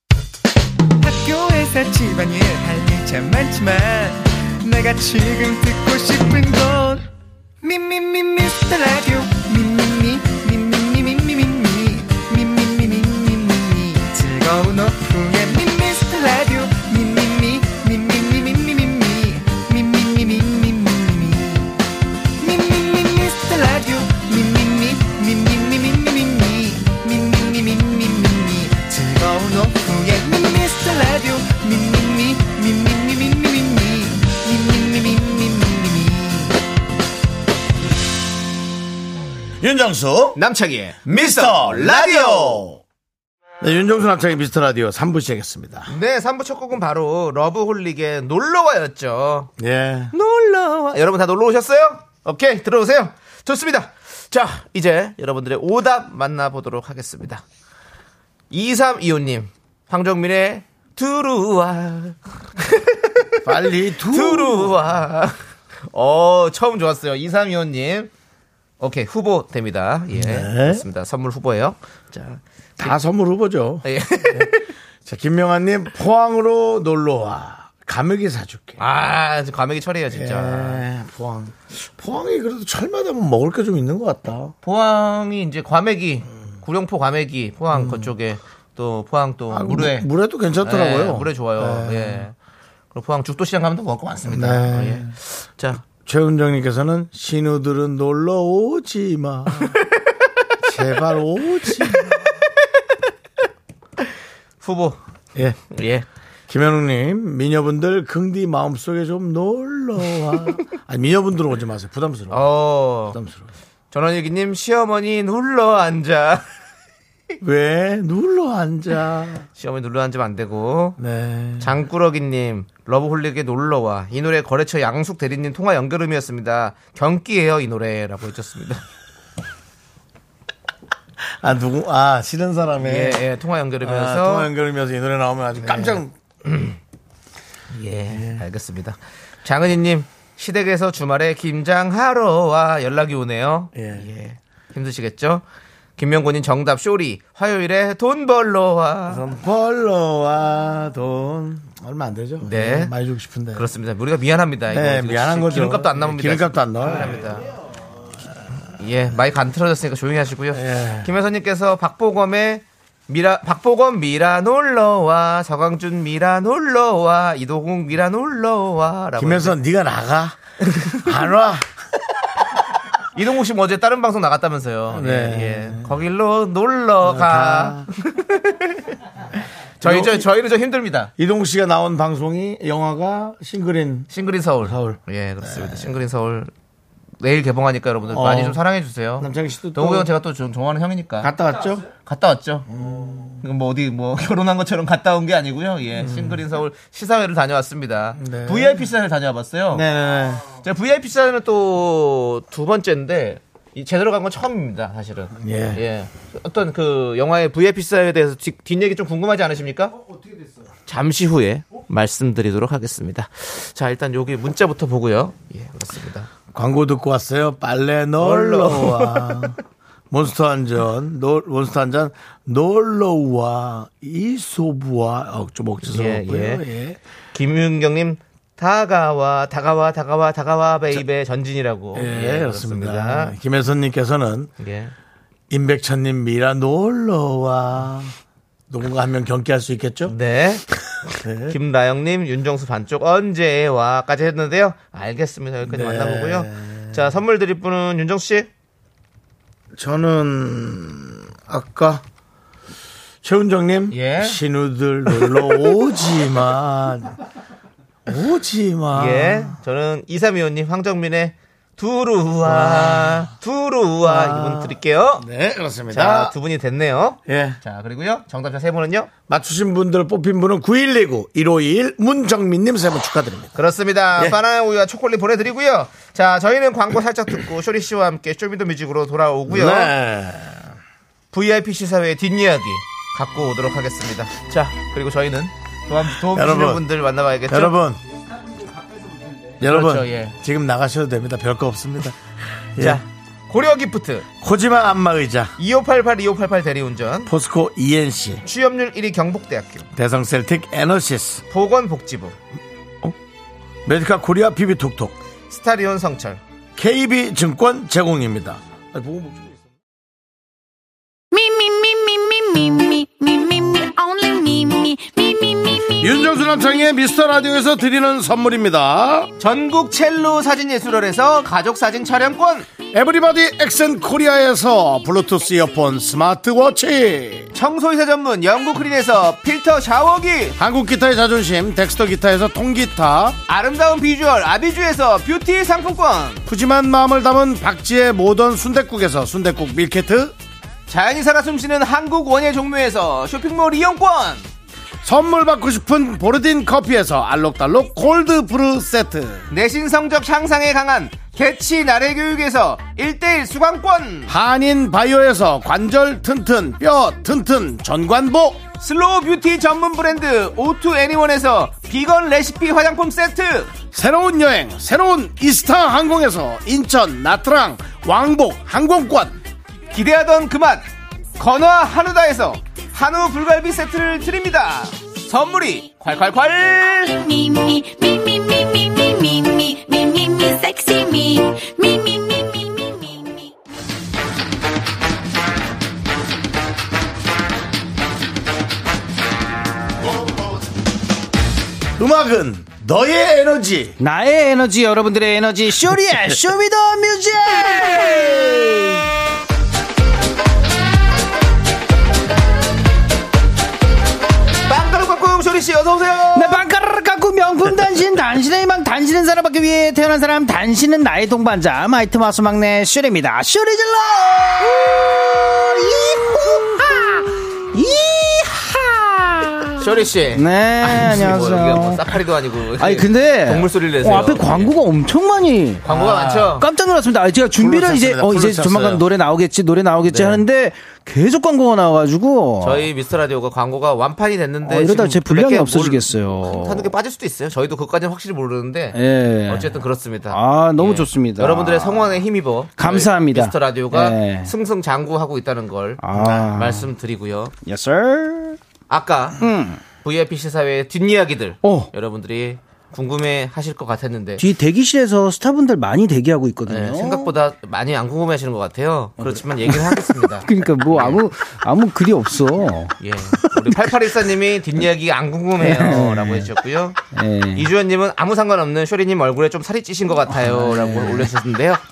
학교에서 집안일 할 일 참 많지만 내가 지금 듣고 싶은 건 미미미 미스터 라디오 미미미 미미미 미미미 미미미 미미미 즐거운 오후에 미스터 라디오 미미미 미미미 미미미 미미미 미미미 윤정수, 남창희의 미스터 라디오. 네, 윤정수 남창의 미스터 라디오 3부 시작했습니다. 네 3부 첫 곡은 바로 러브홀릭의 놀러와였죠 예. 놀러와. 여러분 다 놀러 오셨어요? 오케이, 들어오세요. 좋습니다. 자, 이제 여러분들의 오답 만나보도록 하겠습니다. 2325님, 황정민의 두루와, 빨리 두. 두루와. 어, 처음 좋았어요. 2325님. 오케이, 후보 됩니다. 예. 그렇습니다. 선물 후보예요. 자, 다 선물 후보죠. 예. 자, 김명환님, 포항으로 놀러와. 감액이 사줄게. 아, 이제 과메기 처리해요, 진짜. 예, 포항. 포항이 그래도 철마다 뭐 먹을 게 좀 있는 것 같다. 포항이 이제 과메기, 구룡포 과메기, 포항 그쪽에 또 포항 또 음. 아, 물회. 물에도 괜찮더라고요. 네, 물에 좋아요. 예. 그리고 포항 죽도시장 가면 또 먹을 거 많습니다. 네. 어, 예. 자, 최은정님께서는 신우들은 놀러 오지 마. 제발 오지. 마. 후보. 예. 예. 김현웅님, 미녀분들 긍디 마음속에 좀 놀러 와. 아니, 미녀분들은 오지 마세요. 부담스러워. 어, 부담스러워. 전원일기님, 시어머니 눌러 앉아. 왜 눌러 앉아? 시어머니 눌러 앉으면 안 되고. 네. 장꾸러기님, 러브홀릭의 놀러와. 이 노래 거래처 양숙 대리님 통화 연결음이었습니다. 경기예요, 이 노래라고 해줬습니다. 아 누구? 아 싫은 사람의 예, 예, 통화 아, 연결음이어서. 통화 연결이면서 이 노래 나오면 아주 깜짝. 예, 알겠습니다. 장은희님 시댁에서 주말에 김장하러 와 연락이 오네요. 예. 예. 힘드시겠죠? 김명곤님 정답 쇼리 화요일에 돈 벌러 와. 그럼 벌러와 돈 얼마 안 되죠? 네. 예, 많이 주고 싶은데. 그렇습니다. 우리가 미안합니다. 아, 이거 네, 지금 미안한 거죠. 네, 기름값도 안 남습니다. 아, 기름값도 안 나와요. 미안합니다. 예, 마이크 안 틀어졌으니까 조용히 하시고요. 예. 김혜선님께서 박보검의 미라, 박보검 미라 놀러와, 서광준 미라 놀러와, 이도국 미라 놀러와. 라고. 김혜선 네가 나가. 안 와. 이동국 씨뭐 어제 다른 방송 나갔다면서요. 네. 어, 예, 예. 거길로 놀러가. 저희, 저, 저희는 좀 힘듭니다. 이동욱 씨가 나온 방송이 영화가 싱글인 싱글인 서울. 서울. 네. 예, 그렇습니다. 싱글인 서울. 내일 개봉하니까 여러분들 어. 많이 좀 사랑해주세요. 남창희 씨도 또 동욱이 형 제가 또 좀 좋아하는 형이니까. 갔다 왔죠? 갔다 왔죠. 이건 뭐 어디 뭐 결혼한 것처럼 갔다 온 게 아니고요. 예, 싱글인 서울 시사회를 다녀왔습니다. 음. 네. VIP 시사회를 다녀와봤어요. 네네네. 제가 VIP 시사회는 또 두 번째인데 이 제대로 간 건 처음입니다, 사실은. 예. 어떤 그 영화의 VIP 시사회에 대해서 뒷, 뒷얘기 좀 궁금하지 않으십니까? 어, 떻게 됐어요? 잠시 후에 말씀드리도록 하겠습니다. 자, 일단 여기 문자부터 보고요. 예, 그렇습니다. 광고 듣고 왔어요. 빨래 놀러와. 몬스터 한잔, 놀- 몬스터 한잔, 놀러와, 이소부와, 어, 좀 억지스럽고요. 예, 예. 예. 김윤경님 다가와 다가와 다가와 다가와 베이베 전진이라고 예, 그렇습니다. 김혜선님께서는 예. 임백천님 미라 놀러와. 누군가 한 명 경기할 수 있겠죠? 네. 네. 김나영님 윤정수 반쪽 언제 와까지 했는데요. 알겠습니다. 여기까지 네. 만나보고요. 자 선물 드릴 분은 윤정수 씨. 저는 아까 최은정님 예. 신우들 놀러 오지만 오지만 예. 저는 이삼이호님 황정민의 두루와 두루와 이분 드릴게요. 아. 네 그렇습니다. 자두 분이 됐네요. 예 자 그리고요 정답자 세 분은요. 맞추신 분들 뽑힌 분은 9119 1521 문정민님 세 분 축하드립니다. 그렇습니다. 예. 바나나 우유와 초콜릿 보내드리고요. 자, 저희는 광고 살짝 듣고 쇼리 씨와 함께 쇼미더 뮤직으로 돌아오고요. 네 VIP 시사회 뒷이야기 갖고 오도록 하겠습니다. 자, 그리고 저희는 도움, 도움 주시는 여러분, 분들 만나봐야겠죠. 여러분 여러분 그렇죠, 예. 지금 나가셔도 됩니다. 별거 없습니다. 예. 자, 고려 기프트, 코지마 안마의자 2588, 2588 대리운전, 포스코 ENC 취업률 1위 경북대학교, 대성셀틱 에너시스 보건복지부, 메디카 코리아 비비톡톡 스타리온 성철, KB증권 제공입니다. Me, me, me, me, me, me, me, me, me, me, only me, me, me, me, me, me. 윤정수 남창의 미스터 라디오에서 드리는 선물입니다. 전국 첼로 사진예술원에서 가족사진 촬영권, 에브리바디 엑센 코리아에서 블루투스 이어폰 스마트워치. 청소이사 전문 영국크린에서 필터 샤워기, 한국 기타의 자존심 덱스터 기타에서 통기타. 아름다운 비주얼 아비주에서 뷰티 상품권 푸짐한 마음을 담은 박지의 모던 순댓국에서 순댓국 밀키트. 자연이 살아 숨쉬는 한국 원예 종묘에서 쇼핑몰 이용권 선물 받고 싶은 보르딘 커피에서 알록달록 골드 브루 세트. 내신 성적 향상에 강한 개치 나래 교육에서 일대일 수강권 한인 바이오에서 관절 튼튼, 뼈 튼튼, 전관보. 슬로우 뷰티 전문 브랜드 오투 애니원에서 비건 레시피 화장품 세트 새로운 여행, 새로운 이스타 항공에서 인천, 나트랑, 왕복, 항공권. 기대하던 그맛 건화 한우다에서 한우 불갈비 세트를 드립니다 선물이 콸콸콸 Me, me, me, me, me, me, me, me, me, me, me, me, sexy me. Me, me, me, me, me, me, me. 음악은 너의 에너지. 나의 에너지 여러분들의 에너지 쇼리의 쇼미더 뮤직 빵가루 꽉꿍 쇼리씨 어서오세요 내 반가를 갖고 네, 명품 단신 단신의 희망 단신은 살아받기 위해 태어난 사람 단신은 나의 동반자 마이트 마스 막내 슈리입니다 슈리질러 이하 이하 쇼리 씨. 네, 안녕하세요. 여기가 뭐 사파리도 아니고. 아니 그 이렇게 근데 동물 소리를 내세요. 어, 앞에 광고가 엄청 많이 예. 광고가 많죠. 깜짝 놀랐습니다. 아, 제가 준비를 이제 찼습니다. 어 이제 풀로 찼어요. 조만간 노래 나오겠지 노래 네. 나오겠지 하는데 계속 광고가 나와가지고 저희 미스터 라디오가 광고가 완판이 됐는데 어, 이러다 지금 제 분량이 블랙에 뭘 없어지겠어요. 한두개 빠질 수도 있어요. 저희도 그것까지는 확실히 모르는데 예. 어쨌든 그렇습니다. 예. 아, 너무 좋습니다. 여러분들의 성원에 힘입어 감사합니다. 저희 미스터 라디오가 예. 승승장구하고 있다는 걸 아. 네. 말씀드리고요. yes sir. 아까 VIP 시사회 뒷이야기들 음. 어. 여러분들이 궁금해 하실 것 같았는데 뒤 대기실에서 스타분들 많이 대기하고 있거든요. 어. 네, 생각보다 많이 안 궁금해 하시는 것 같아요. 그렇지만 얘기를 하겠습니다. 그러니까 뭐 아무 아무 글이 없어. 예. 우리 8814님이 뒷이야기 안 궁금해요. 라고 네. 해주셨고요. 예. 이주연님은 아무 상관없는 쇼리님 얼굴에 좀 살이 찌신 것 같아요. 라고 네. 올려주셨는데요.